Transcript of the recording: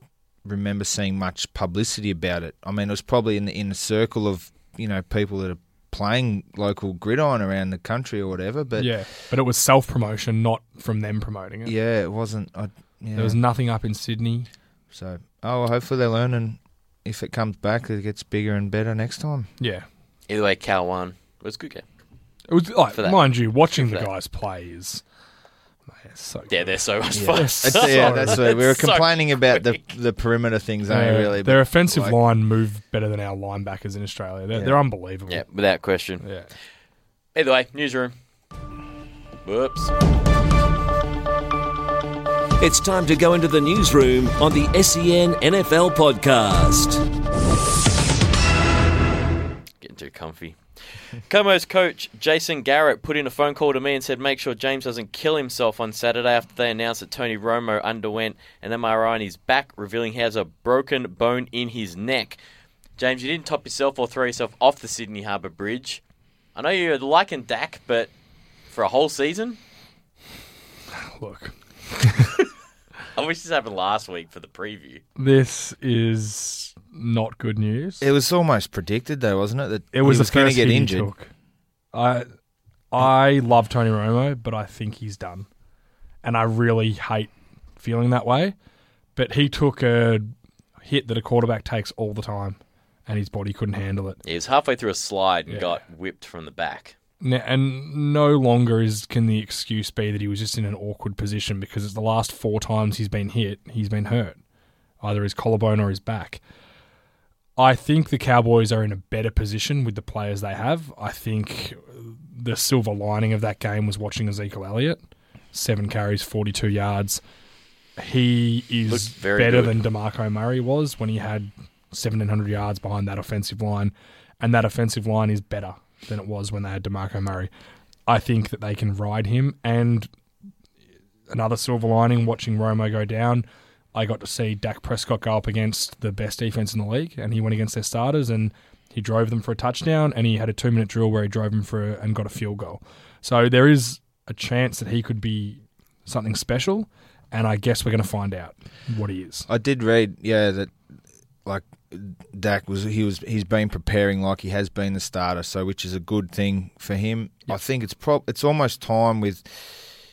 remember seeing much publicity about it. I mean, it was probably in the inner circle of you know people that are playing local gridiron around the country or whatever. But yeah, but it was self promotion, not from them promoting it. yeah, it wasn't. I, yeah. There was nothing up in Sydney. so oh, well, hopefully they learn, and if it comes back, it gets bigger and better next time. Yeah, Either way, Cal won. It was a good game. it was like, For that. mind you, watching the For that. guys play is man, it's so Yeah, good. they're so much Yeah. fun. Yes. That's, yeah, Sorry. that's what we were So complaining about the the perimeter things only Uh, really. their offensive like- line move better than our linebackers in Australia. They're, Yeah. they're unbelievable. Yeah, without question. Yeah. Either way, newsroom. Whoops. It's time to go into the newsroom on the E SEN NFL podcast. Getting too comfy. Como's coach Jason Garrett put in a phone call to me and said, "Make sure James doesn't kill himself on Saturday after they announced that Tony Romo underwent an MRI on his back, revealing he has a broken bone in his neck." James, you didn't top yourself or throw yourself off the Sydney Harbour Bridge. I know you're liking Dak, but for a whole season, Look, I wish this happened last week for the preview. this is not good news. It was almost predicted, though, wasn't it? That It was, he was the going to first get hit he injured. took. I I love Tony Romo, but I think he's done, and I really hate feeling that way. But he took a hit that a quarterback takes all the time, and his body couldn't handle it. He was halfway through a slide and Yeah. got whipped from the back. N- And no longer is can the excuse be that he was just in an awkward position because it's the last four times he's been hit, he's been hurt, either his collarbone or his back. I think the Cowboys are in a better position with the players they have. I think the silver lining of that game was watching Ezekiel Elliott, seven carries, forty-two yards. He Looked is very better good. than Demarco Murray was when he had seventeen hundred yards behind that offensive line, and that offensive line is better than it was when they had Demarco Murray. I think that they can ride him, and another silver lining watching Romo go down. I got to see Dak Prescott go up against the best defense in the league, and he went against their starters, and he drove them for a touchdown, and he had a two-minute drill where he drove them for a, and got a field goal. So there is a chance that he could be something special, and I guess we're going to find out what he is. I did read, yeah, that like Dak was he was he's been preparing like he has been the starter, so which is a good thing for him. I think it's prob it's almost time with